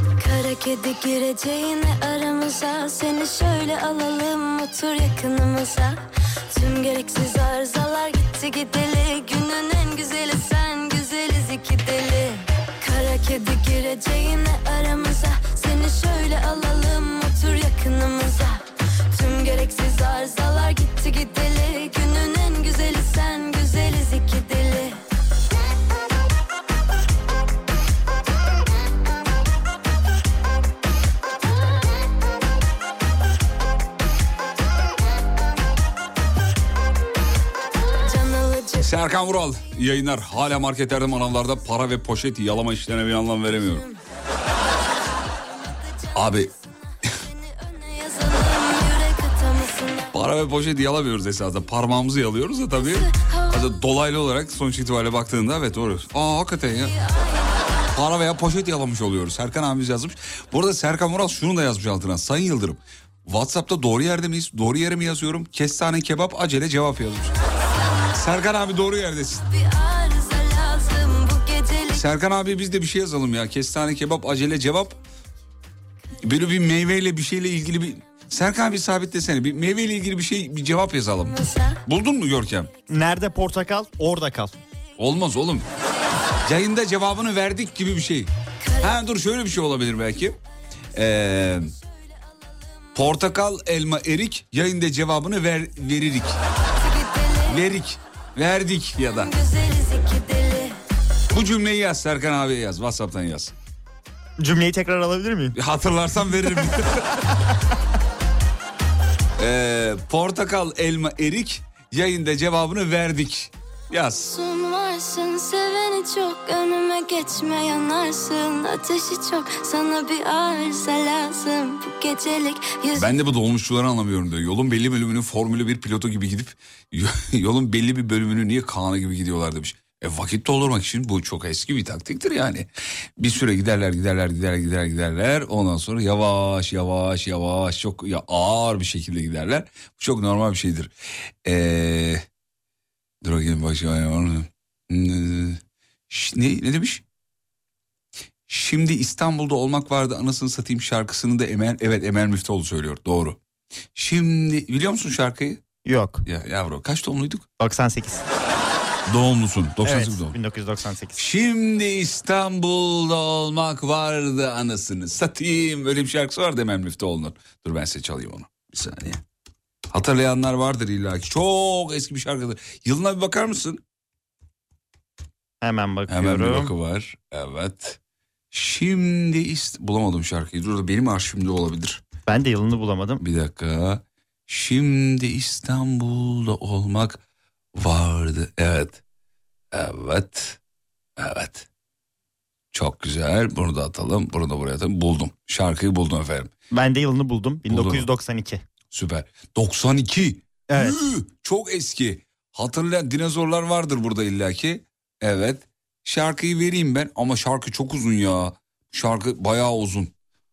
Kara kedi gireceğine aramıza. Seni şöyle alalım otur yakınımıza Tüm gereksiz arızalar gitti gideli. Günün en güzeli sen güzeliz iki deli. Kara kedi gireceğine aramıza. Seni şöyle alalım otur yakınımıza. Tüm gereksiz arızalar Serkan Vural yayınlar. Hala marketlerde manavlarda para ve poşet yalama işlerine bir anlam veremiyorum. Abi para ve poşet yalamıyoruz esasında. Parmağımızı yalıyoruz da tabii. Aslında dolaylı olarak sonuç itibariyle baktığında evet doğru. Aa hakikaten ya. Para veya poşet yalamış oluyoruz. Serkan abimiz yazmış. Bu arada Serkan Vural şunu da yazmış altına. Sayın Yıldırım. WhatsApp'ta doğru yerde miyiz? Doğru yere mi yazıyorum? Kestane kebap acele cevap yazmış. Serkan abi doğru yerdesin. bir arıza lazım bu gecelik Serkan abi biz de bir şey yazalım ya. Kestane kebap acele cevap. Böyle bir meyveyle bir şeyle ilgili bir... Serkan abi sabitlesene. Bir meyveyle ilgili bir şey bir cevap yazalım. Buldun mu Görkem? Nerede portakal orada kal. Olmaz oğlum. Yayında cevabını verdik gibi bir şey. Ha dur şöyle bir şey olabilir belki. Ee, portakal, elma, erik yayında cevabını ver, veririk. Verik. Verdik ya da. Bu cümleyi yaz Serkan abiye yaz. Whatsapp'tan yaz. Cümleyi tekrar alabilir miyim? Hatırlarsam veririm. Ee, portakal, elma, erik yayında cevabını verdik. Yaz. Varsın seveni çok önüme geçme yanarsın Ateşi çok sana bir arıza lazım bu gecelik yüz Ben de bu dolmuşçuları anlamıyorum diyor. Yolun belli bölümünün Formülü bir pilotu gibi gidip yolun belli bir bölümünü niye Kaan'a gibi gidiyorlar demiş. E vakit doldurmak için bu çok eski bir taktiktir yani. Bir süre giderler giderler giderler giderler giderler. Ondan sonra yavaş yavaş yavaş çok ya ağır bir şekilde giderler. Bu çok normal bir şeydir. Eee dur bakayım başka Ş- ne, ne demiş? Şimdi İstanbul'da olmak vardı anasını satayım şarkısını da Emel evet Emel Müftüoğlu söylüyor doğru. Şimdi biliyor musun şarkıyı? Yok. Ya yavru kaç doğumluyduk? 98. Doğumlusun. 98 Evet doğum. 1998. Şimdi İstanbul'da olmak vardı anasını satayım. Öyle bir şarkısı vardı Emel Müftüoğlu'nun. Dur ben size çalayım onu. Bir saniye. Hatırlayanlar vardır illa ki. Çok eski bir şarkıdır. Yılına bir bakar mısın? Hemen bakıyorum. Hemen bir bakı var. Evet. Şimdi ist bulamadım şarkıyı. Dur benim arşivimde olabilir. Ben de yılını bulamadım. Bir dakika. Şimdi İstanbul'da olmak vardı. Evet. Evet. Evet. Çok güzel. Bunu da atalım. Bunu da buraya atalım. Buldum. Şarkıyı buldum efendim. Ben de yılını buldum. Buldun mu? 1992. Süper. 92. Evet. Yuh, çok eski. Hatırlayan dinozorlar vardır burada illaki. Evet. Şarkıyı vereyim ben ama şarkı çok uzun ya. Şarkı bayağı uzun.